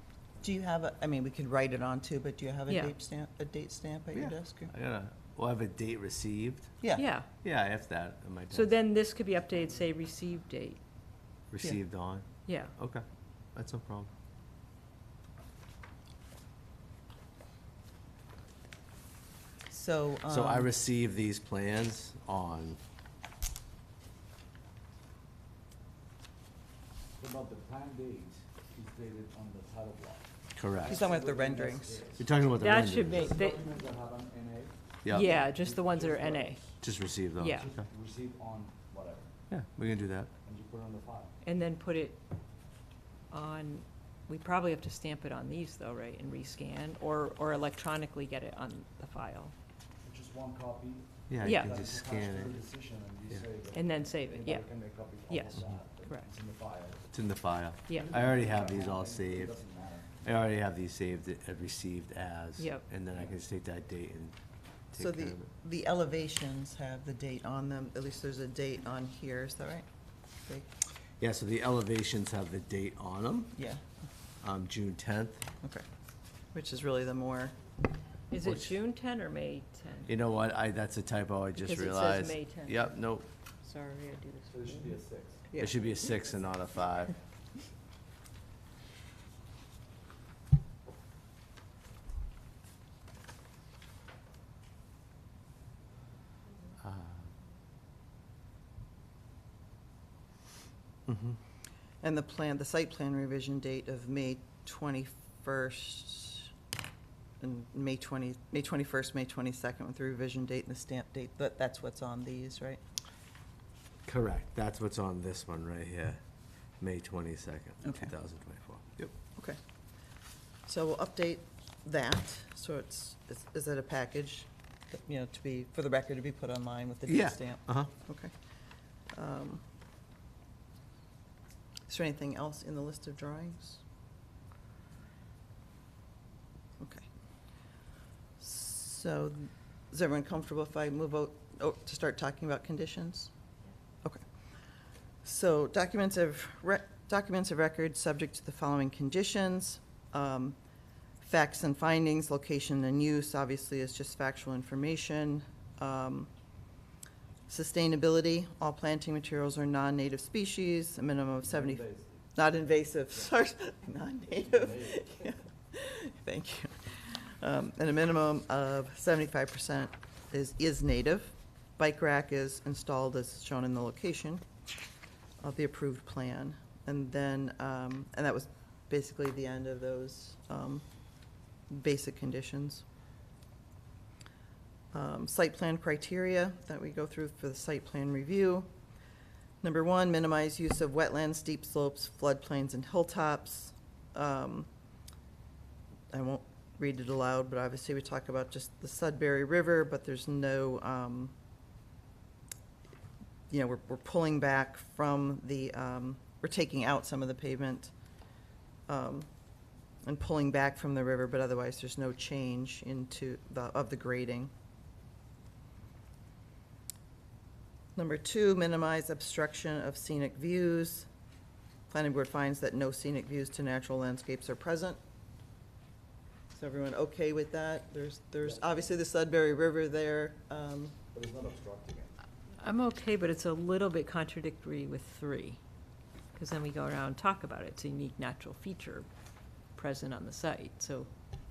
Do you have, a? I mean, we could write it on too, but do you have a Yeah. date stamp, a date stamp at your Yeah. desk? or- I gotta, we'll have a date received. Yeah, yeah. Yeah, I have that in my So desk. then this could be updated, say, receive date. Received on, Yeah. okay, that's no problem. so. So I um, received these plans on, About the planned dates is dated on the title block. He's correct. talking about the renderings. You're talking about the That should renderings. be- They- Documents that have an NA Yep, Yeah, just the ones that are NA. Just received those, Yeah. okay. received on whatever, Yeah, we can do that. and you put it on the file. And then put it on, we probably have to stamp it on these though, right, and rescan, or, or electronically get it on the file, Just one copy. Yeah, you Yeah. can that just is attached scan to it. the decision, and you Yeah. say that and then save it, yeah, anybody can make copies of Yes. all of that, Correct. It's in the file. It's in the file. yeah, I already have these all It saved. doesn't matter. I already have these saved, uh, received as. Yep. And then I can just take that date and So take care the, of it. the elevations have the date on them, at least there's a date on here, is that right? They- Yeah, so the elevations have the date on them, Yeah, um, June tenth. okay, which is really the more, Is it Which- June ten or May ten? You know what, I, that's a typo, I Because it just says realized. May 10th. Yep, nope, Sorry, I do So it this. should be a six. Yeah. it should be a six and not a five. Mm-hmm. and the plan, the site plan revision date of May twenty-first and May twenty, May twenty-first, May twenty-second with the revision date and the stamp date, that, that's what's on these, right? Correct, that's what's on this one right here, May twenty-second, two Okay. thousand twenty-four. Yep. Okay. So we'll update that, so it's, is- is it a package, that, you know, to be, for the record, to be put online with the Yeah, date stamp? uh-huh. Okay. Um, Is there anything else in the list of drawings? Okay. So, is everyone comfortable if I move out, oh, to start talking about conditions? Okay. So documents of, rec- documents of record subject to the following conditions. Um, Facts and findings, location and use, obviously, is just factual information. Um, Sustainability, all planting materials are non-native species, a minimum of seventy, Seven days. not invasive, sorry, non-native. Yeah. Thank you. Um, And a minimum of seventy-five percent is, is native. Bike rack is installed as shown in the location of the approved plan. And then, um, and that was basically the end of those um, basic conditions. Um, Site plan criteria that we go through for the site plan review. Number one, minimize use of wetlands, steep slopes, floodplains, and hilltops. Um, I won't read it aloud, but obviously we talk about just the Sudbury River, but there's no, um, you know, we're, we're pulling back from the, um, we're taking out some of the pavement, um, and pulling back from the river, but otherwise there's no change into the, of the grading. Number two, minimize obstruction of scenic views. Planning board finds that no scenic views to natural landscapes are present. Is everyone okay with that? There's, there's obviously the Sudbury River there, um, But it's not obstructing it. I'm okay, but it's a little bit contradictory with three, because then we go around and talk about it, it's a unique natural feature present on the site, so,